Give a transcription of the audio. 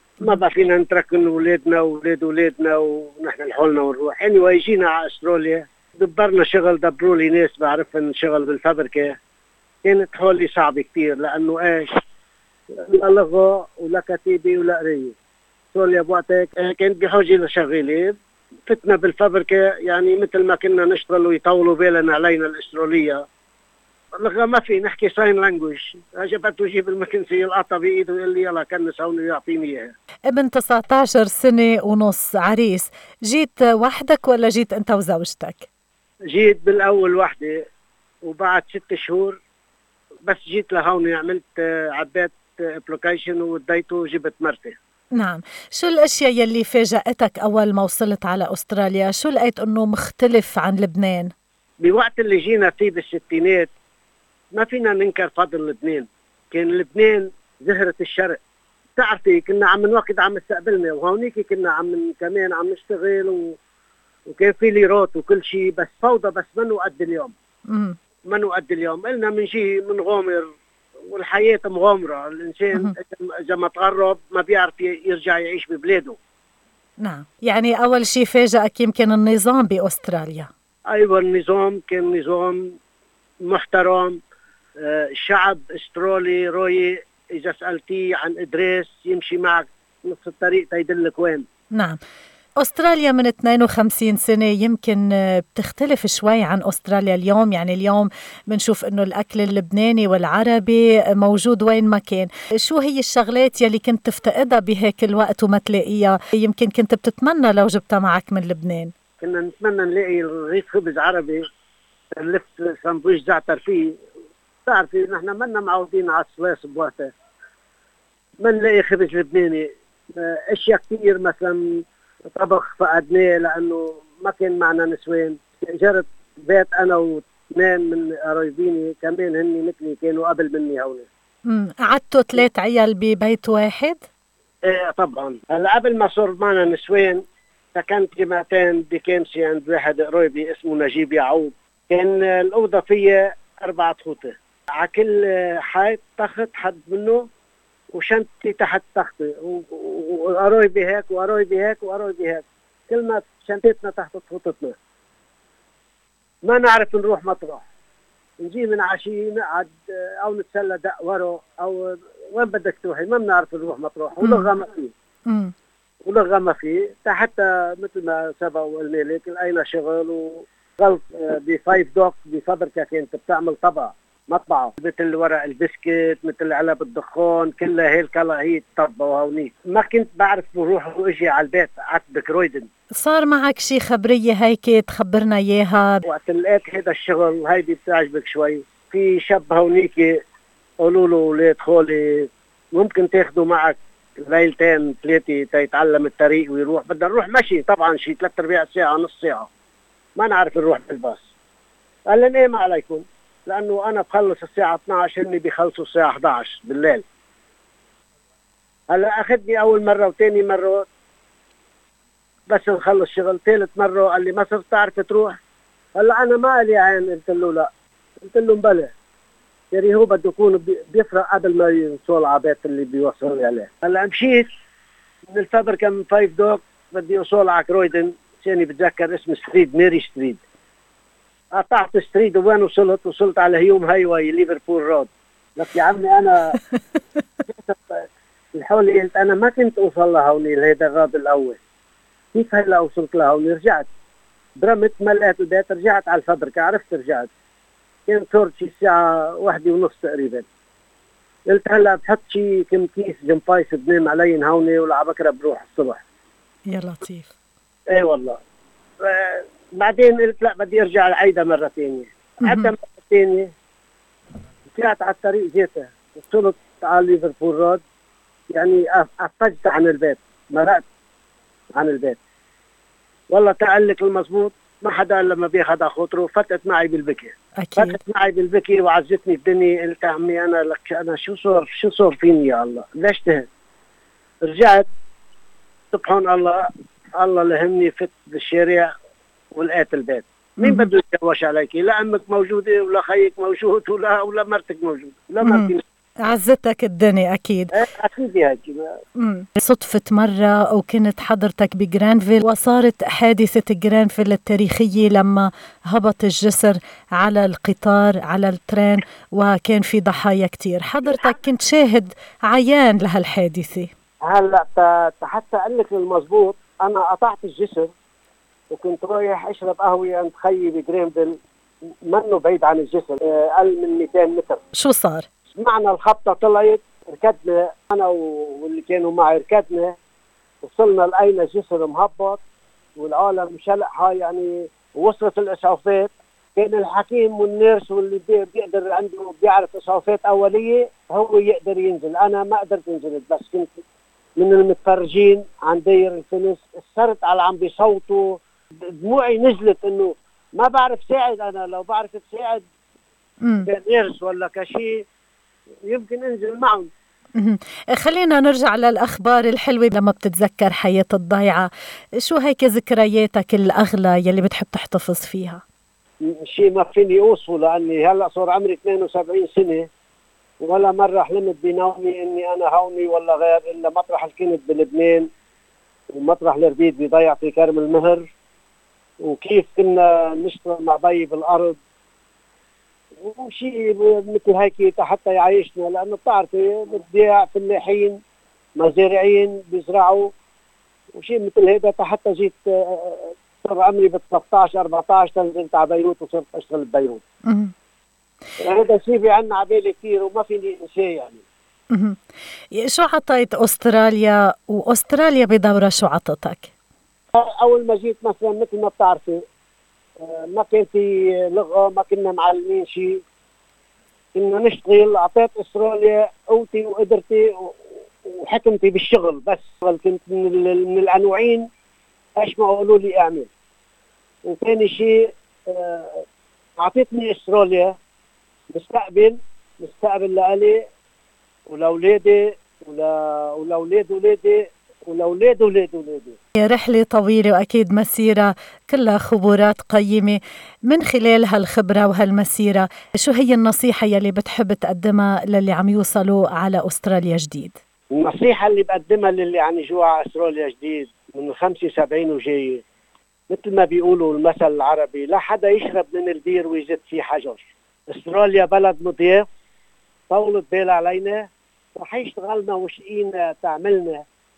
ما بقى فينا نتركن اولادنا واولاد اولادنا ونحن لحالنا ونروح. اني anyway, جينا على أستراليا دبرنا شغل دبروا لي ناس بعرفهم شغل بالفبركه كانت حولي صعبة كثير لأنه إيش؟ لا لغة ولا كتيبة ولا قراية. سوريا بوقتها كانت بحاجة لشغالة فتنا بالفبركة يعني مثل ما كنا نشتغل ويطولوا بالنا علينا الأسترالية. اللغة ما في نحكي ساين لانجوج جبته يجيب المكنسي القطة بإيده ويقول لي يلا كنس هون ويعطيني إياها. ابن 19 سنة ونص عريس. جيت وحدك ولا جيت أنت وزوجتك؟ جيت بالأول وحدة وبعد ست شهور بس جيت لهون عملت آه، عبيت ابلكيشن وديته وجبت مرتي. نعم. شو الأشياء يلي فاجأتك أول ما وصلت على أستراليا؟ شو لقيت إنه مختلف عن لبنان؟ بوقت اللي جينا فيه بالستينات ما فينا ننكر فضل لبنان. كان لبنان زهرة الشرق. بتعرفي كنا عم نوقد عم استقبلنا وهونيك كنا عم كمان عم نشتغل و... وكان في ليرات وكل شيء بس فوضى بس منه قد اليوم. مم. ما نؤدي اليوم. قلنا بنجي بنغامر والحياة مغامرة. الإنسان إذا ما تغرب ما بيعرف يرجع يعيش ببلاده نعم. يعني أول شيء فاجأك يمكن النظام بأستراليا. أيوة النظام كان نظام محترم. آه، شعب أسترالي روي. إذا سألتيه عن إدريس يمشي معك نص الطريق تيدلك وين. نعم. أستراليا من 52 سنة يمكن بتختلف شوي عن أستراليا اليوم. يعني اليوم بنشوف أنه الأكل اللبناني والعربي موجود وين ما كان. شو هي الشغلات يلي كنت تفتقدها بهيك الوقت وما تلاقيها؟ يمكن كنت بتتمنى لو جبتها معك من لبنان. كنا نتمنى نلاقي رغيف خبز عربي نلف سندويش زعتر فيه. بتعرفي نحن منا معودين على السلاس بوقتها. ما نلاقي خبز لبناني. أشياء كثير مثلا طبخ فقدناه لأنه ما كان معنا نسوان. اجرت بيت أنا واثنين من قرايبيني كمان هن مثلي كانوا قبل مني هون. قعدتوا ثلاث عيال ببيت واحد؟ إيه طبعا. هلا قبل ما صار معنا نسوان سكنت جمعتين بكامسي عند واحد قرايبي اسمه نجيب يعقوب. كان الأوضة فيها أربع خوته على كل حيط تخت حد منه وشنطتي تحت تختي وقرايبي هيك وقرايبي هيك وقرايبي هيك كلنا شنطتنا تحت خطتنا ما نعرف نروح مطرح نجي من عشية نقعد أو نتسلى دق ورا أو وين بدك تروحي؟ ما بنعرف نروح مطروح. ولغه ما في ولغه ما في حتى مثل ما سبق وقلنا لك لقينا شغل وغلط بفايف دوك بفبركه كانت بتعمل طبع مطبعه. مثل ورق البسكت مثل علب الدخان كلها هي الكلا هي الطبة وهونيك ما كنت بعرف بروح وإجي على البيت قعدت بكرويدن. صار معك شي خبرية هيك تخبرنا إياها؟ وقت لقيت هذا الشغل هيدي بتعجبك شوي. في شاب هونيك قولوا له ولاد خولي ممكن تاخذوا معك ليلتين ثلاثة تيتعلم الطريق ويروح. بدنا نروح مشي. طبعا شي ثلاث أرباع ساعة نص ساعة. ما نعرف نروح بالباص. قال لنا إيه ما عليكم. لأنه أنا بخلص الساعة 12 هن بيخلصوا الساعة 11 بالليل. هلأ أخذني أول مرة وثاني مرة. بس نخلص شغل ثالث مرة قال لي ما صرت تعرف تروح. هلأ أنا ما لي عين قلت له لأ. قلت له مبلى يعني هو بده يكون بيفرق قبل ما يوصل على بيت اللي بيوصلني عليه. هلأ مشيت. من الفبركه من فايف دوك بدي أوصل على كرويدن. ثاني بتذكر اسم ستريت ميري ستريت قطعت ستريت وين وصلت؟ وصلت على هيوم هاي واي ليفربول رود. لك يا عمي أنا الحول قلت أنا ما كنت أوصل لهوني لهيدا الراد الأول. كيف هلأ وصلت لهوني؟ رجعت. برمت ما لقيت البيت رجعت على الفبركة عرفت رجعت. كان صرت شي الساعة واحدة ونص تقريبا. قلت هلأ بحط شي كم كيس جمبايس بنام علي هوني ولا بكره بروح الصبح. يا لطيف. إيه والله. بعدين قلت لا بدي ارجع العيدة مرة ثانية حتى مرة ثانية طلعت على الطريق جيتها. وصلت على ليفربول رود يعني أفجت عن البيت مرقت عن البيت. والله تعال لك المضبوط ما حدا إلا لما بياخذ على خاطره فتت معي بالبكي. أكيد. فتت معي بالبكي وعزتني الدنيا قلت عمي أنا لك أنا شو صار شو صار فيني يا الله؟ ليش تهت؟ رجعت سبحان الله الله لهمني فت بالشارع. ولقيت البيت. مين بده يتجوش عليك؟ لا أمك موجوده ولا خيك موجود ولا ولا مرتك موجوده لا مرتي عزتك الدنيا أكيد. إيه، أكيد هيك صدفة مرة وكنت حضرتك بجرانفيل وصارت حادثة جرانفيل التاريخية لما هبط الجسر على القطار على الترين وكان في ضحايا كتير. حضرتك كنت شاهد عيان لهالحادثة. هلا حتى أقول لك المضبوط أنا قطعت الجسر وكنت رايح أشرب قهوة عند خيي بجرينفيل منه بعيد عن الجسر أقل من 200 متر. شو صار؟ سمعنا الخبطة طلعت ركضنا أنا واللي كانوا معي ركضنا وصلنا لقينا جسر مهبط والعالم شلقها يعني وصلت الإسعافات. كان الحكيم والنيرس واللي بيقدر عنده بيعرف إسعافات أولية هو يقدر ينزل. أنا ما قدرت أنزل بس كنت من المتفرجين عن داير الفلس صرت على عم بيصوتوا دموعي نزلت إنه ما بعرف ساعد أنا لو بعرف تساعد كنيرس ولا كشيء يمكن أنزل معهم. خلينا نرجع للأخبار الحلوة لما بتتذكر حياة الضيعة. شو هيك ذكرياتك الأغلى يلي بتحب تحتفظ فيها؟ شيء ما فيني أوصفه لأني هلأ صار عمري 72 سنة. ولا مرة حلمت بنومي إني أنا هوني ولا غير إلا مطرح اللي كنت بلبنان ومطرح اللي ربيت بضيع في كرم المهر. وكيف كنا نشتغل مع بي بالأرض وشيء مثل هيك حتى يعيشنا لأنه بتعرفي بتبيع فلاحين مزارعين بيزرعوا وشيء مثل هيدا حتى جيت صار عمري ب 13 14 نزلت على بيروت وصرت أشتغل ببيروت. هذا الشيء بيعنا على بالي كثير وما فيني أنساه يعني. شو عطيت أستراليا واستراليا بدورها شو عطتك؟ أول ما جيت مثلا مثل ما بتعرفي آه، ما كان في لغة ما كنا معلمين شيء كنا نشتغل أعطيت أستراليا قوتي وقدرتي وحكمتي بالشغل بس. كنت من, من العنوعين إيش ما قالوا لي أعمل. وثاني شيء آه، اعطتني أستراليا مستقبل مستقبل لإلي ولأولادي ولأولاد اولادي ولاولاد أولاد اولادي رحلة طويلة وأكيد مسيرة كلها خبرات قيمة. من خلال هالخبرة وهالمسيرة شو هي النصيحة يلي بتحب تقدمها للي عم يوصلوا على أستراليا جديد؟ النصيحة اللي بقدمها للي عم يجوا على أستراليا جديد من 75 وجاي مثل ما بيقولوا المثل العربي لا حدا يشرب من البير ويزت فيه حجر. أستراليا بلد مضياف طولت بال علينا رح يشتغلنا وشقينا تعملنا.